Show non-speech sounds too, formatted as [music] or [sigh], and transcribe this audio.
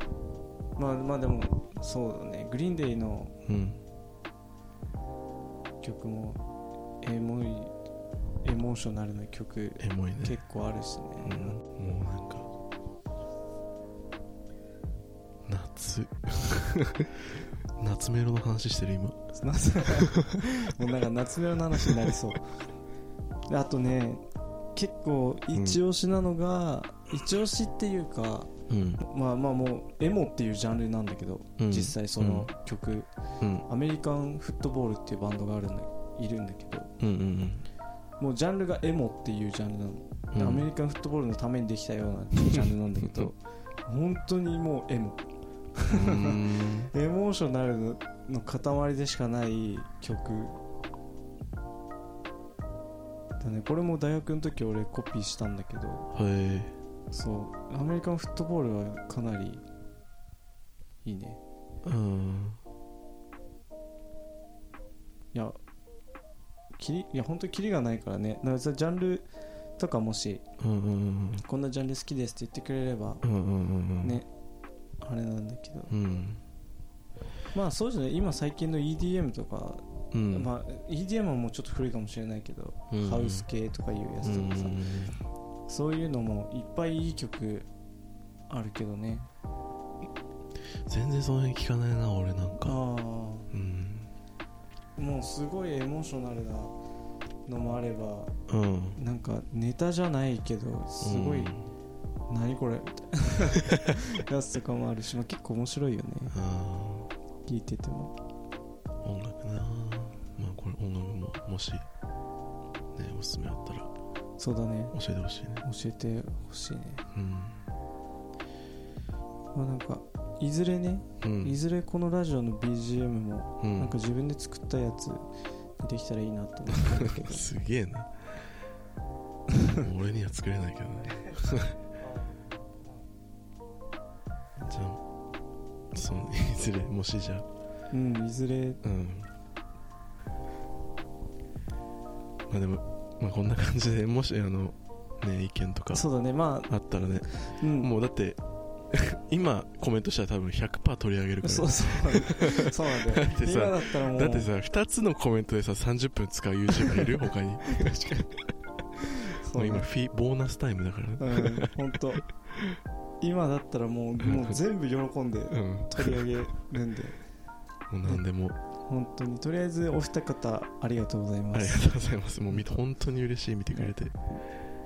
まあまあでもそうだねグリーンデイのうん曲もエモいエモーショナルな曲エモいね結構あるしうんね、もうなんか夏夏メロの話してる今夏もう [laughs] なんか夏メロの話になりそうであとね結構一押しなのが、一押しっていうかうん、まあまあもうエモっていうジャンルなんだけど、うん、実際その曲、うんアメリカンフットボールっていうバンドがあるんだいるんだけどうんうんもうジャンルがエモっていうジャンルなの、うでんアメリカンフットボールのためにできたようなジャンルなんだけ [laughs] ど本当にもうエモうーんエモーショナルの塊でしかない曲だねこれも大学の時俺コピーしたんだけどはいそうアメリカンフットボールはかなりいいねうんいやキリいや本当にキリがないからねだからさジャンルとかもしうんうんこんなジャンル好きですって言ってくれればうんうんうんうんうんねあれなんだけどうんまあそうじゃない今最近の EDM とか、うんまあ EDM はもうちょっと古いかもしれないけど、うんハウス系とかいうやつとかさ、うんそういうのもいっぱいいい曲あるけどね全然その辺聞かないな俺なんああかうんもうすごいエモーショナルなのもあればうんなんかネタじゃないけどすごい、うん何これみたいな [laughs] やつとかもあるし、まあ、結構面白いよねあ聴いててもー音楽なまあこれ音楽ももしねおすすめあったら教そうだねえてほしいね教えてほしいねうんまあなんかいずれね、うんいずれこのラジオの BGM もうんなんか自分で作ったやつできたらいいなと思ってるけ [laughs] どすげえな俺には作れないけどね [laughs] じゃあそのいずれもしじゃあうんいずれうんまあでも、まあ、こんな感じでもしあのね意見とかそうだねまあったらねあうんもうだって [laughs] 今コメントしたら多分100%取り上げるからそうそうそうなんだだよってさ今だったらもうだってさ2つのコメントでさ30分使う YouTuber い [laughs] る他にそもうう今だねフィボーナスタイムだからねうん本当今だったらもうもう全部喜んでうんも取り上げるんでう何でも本当にとりあえずお二方ありがとうございあまりがすとうございます。もう見て本当に嬉しい、見てくれて。